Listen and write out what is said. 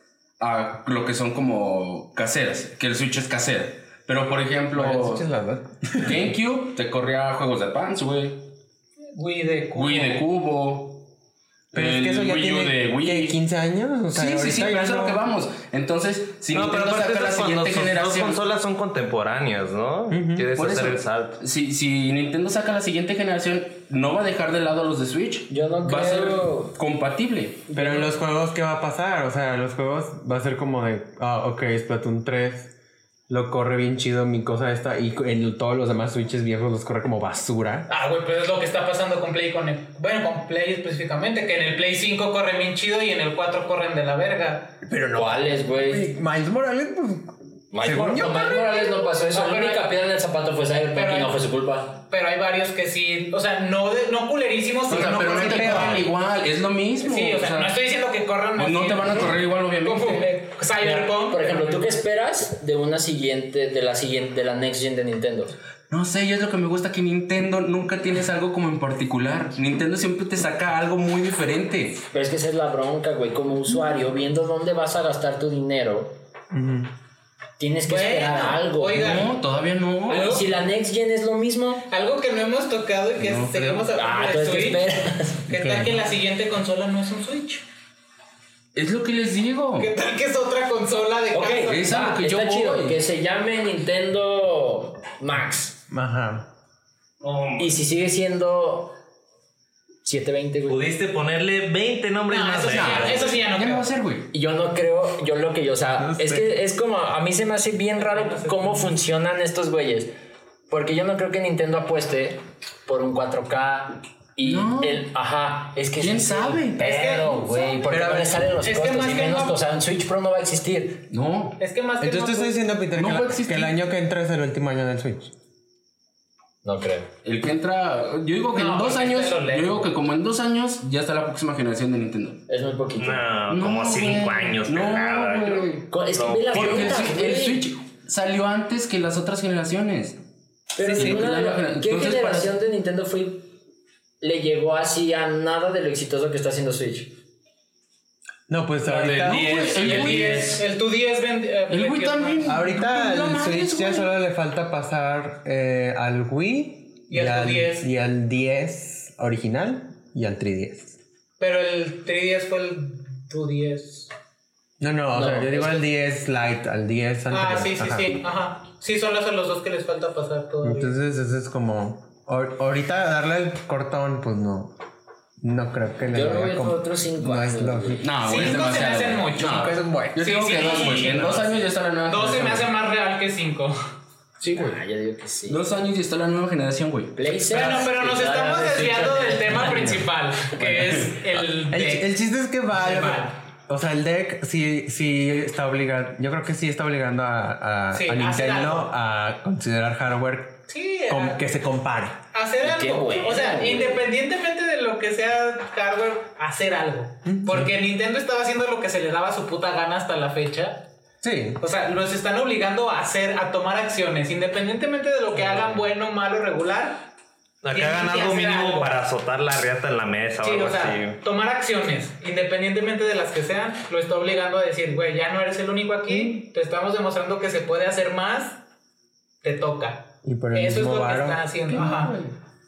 a lo que son como caseras, que el Switch es casera. Pero, por ejemplo, Bueno, el Switch es la verdad. GameCube te corría juegos de Advance, güey. Wii de cubo. Wii de cubo. Pero el es que eso ya Wii U tiene de Wii. ¿qué, 15 años. O sea, sí, sí, sí, ahorita pero ya eso es lo no- que vamos. Entonces, si no, pero Nintendo saca aparte de la cuando siguiente sus dos generación. consolas son contemporáneas, ¿no? Quieres Por hacer eso, el salto. Si, si Nintendo saca la siguiente generación, no va a dejar de lado a los de Switch. Yo no va a creo. ser compatible. Pero en los juegos, ¿qué va a pasar? O sea, en los juegos va a ser como de, ah, ok, Splatoon 3 lo corre bien chido mi cosa esta y en todos los demás switches viejos los corre como basura. Ah, güey, pues es lo que está pasando con Play con el... Bueno, con Play específicamente, que en el Play 5 corren bien chido y en el 4 corren de la verga. Pero no. ¿Cuáles, güey? Miles Morales, pues... Mike Según yo, Morales no pasó eso. Ah, La pero- única piedra en el zapato fue Cyberpunk Pero- y no fue su culpa. Pero hay varios que sí, o sea, no, de- no culerísimos, O sino sea, no pero no corren te de corren cual. igual, es lo mismo. Sí, o sea, no estoy diciendo que corran no así, te van a correr igual, obviamente. Como de Cyberpunk. Por ejemplo, ¿tú qué esperas de una siguiente, de la siguiente, de la next gen de Nintendo? No sé, y es lo que me gusta que Nintendo nunca tienes algo como en particular. Nintendo siempre te saca algo muy diferente. Pero es que esa es la bronca, güey. Como usuario, viendo dónde vas a gastar tu dinero, tienes que Bueno, esperar algo. oiga. No, todavía no. ¿no? Y si la next gen es lo mismo, Algo que no hemos tocado y que seguimos ah, hablando de entonces Switch. ¿qué esperas? ¿Qué tal que la siguiente consola no es un Switch? Es lo que les digo. ¿Qué tal que es otra consola de Ok, casa? es a lo va, Ah, que yo está chido, voy. que se llame Nintendo Max. Ajá. Y si sigue siendo 720, güey. Pudiste ponerle 20 nombres No, más. eso sí, ahí. ya, eso sí ya Ya no no creo. va a ser, güey. Y Yo no creo, yo lo que yo, o sea, No es sé. que es como, a mí se me hace bien raro cómo funcionan estos güeyes. Porque yo no creo que Nintendo apueste por un 4K y No. el, ajá, es que... ¿Quién ese es el sabe? Pedo, güey, porque Pero a no ver, le salen los es que costos más y que menos, no- o sea, un Switch Pro no va a existir. No. Es que más que Entonces te no- estoy diciendo, Peter, No que, puede la- existir. que el año que entra es el último año del Switch. No creo. El que entra. Yo digo que en No, dos porque años. este lo Yo leo. digo que como en dos años ya está la próxima generación de Nintendo. Es muy poquito. No, como No, 5 güey. años. No, pelada, yo- güey. Co- Es que No, ve las Porque el, ventas, Switch- güey. el Switch salió antes que las otras generaciones. Pero Sí, sí, ninguna pues, de la la- imagen- ¿Qué entonces, generación de Nintendo fue le llegó así a nada de lo exitoso que está haciendo Switch? No, pues La del ahorita... 10 y güey, el el 10. El tu 10 vendi- eh, El Wii vendió también. más. Ahorita No el mames, Switch ya güey. solo le falta pasar eh, al Wii Y al 10. y al 10 original y al 3DS. Pero el 3DS fue el tu 10. No, no, o No, sea, yo digo es al 10 Lite, al 10 anterior. Ah, sí, sí, ajá. sí. Ajá. Sí, solo son los dos que les falta pasar todavía. Entonces, eso es como. ahor- ahorita darle el cortón, pues no. No creo que le Yo lo vaya veo como- otros cinco No es años, lógico. No, Cinco güey, es se me demasiado. hacen güey. mucho. No. Cinco es un buen. Yo Sí, digo sí, que dos, sí, güey. sí, En no. dos años ya está la nueva Dos se me hace generación. más real que cinco. Sí, güey. Ah, yo digo que sí. Dos años y está la nueva generación, güey. Play Bueno, Sales, pero nos que ya estamos es desviando Switch, del ya tema es- principal, que es el El, de- el chiste es que va. Sí, va. O sea, el deck sí, sí está obligando. Yo creo que sí está obligando a, a, Sí, a hacer algo. Nintendo a considerar hardware Sí, ah, con- a- que se compare. hacer Qué algo. bueno, o sea, güey. independientemente de lo que sea hardware, Mm. hacer algo. Porque Nintendo estaba haciendo lo que se le daba su puta gana hasta la fecha. Sí. O sea, los están obligando a hacer, a tomar acciones, independientemente de lo que hagan, Mm. bueno, malo, regular. Acá Tienen hagan que algo hacer mínimo algo. para azotar la riata en la mesa o Sí, algo o sea, así. tomar acciones, independientemente de las que sean, lo está obligando a decir, güey, ya no eres el único Mm. aquí, te estamos demostrando que se puede hacer más, te toca. Y por el Eso es mismo lo que varo. están haciendo. Ajá.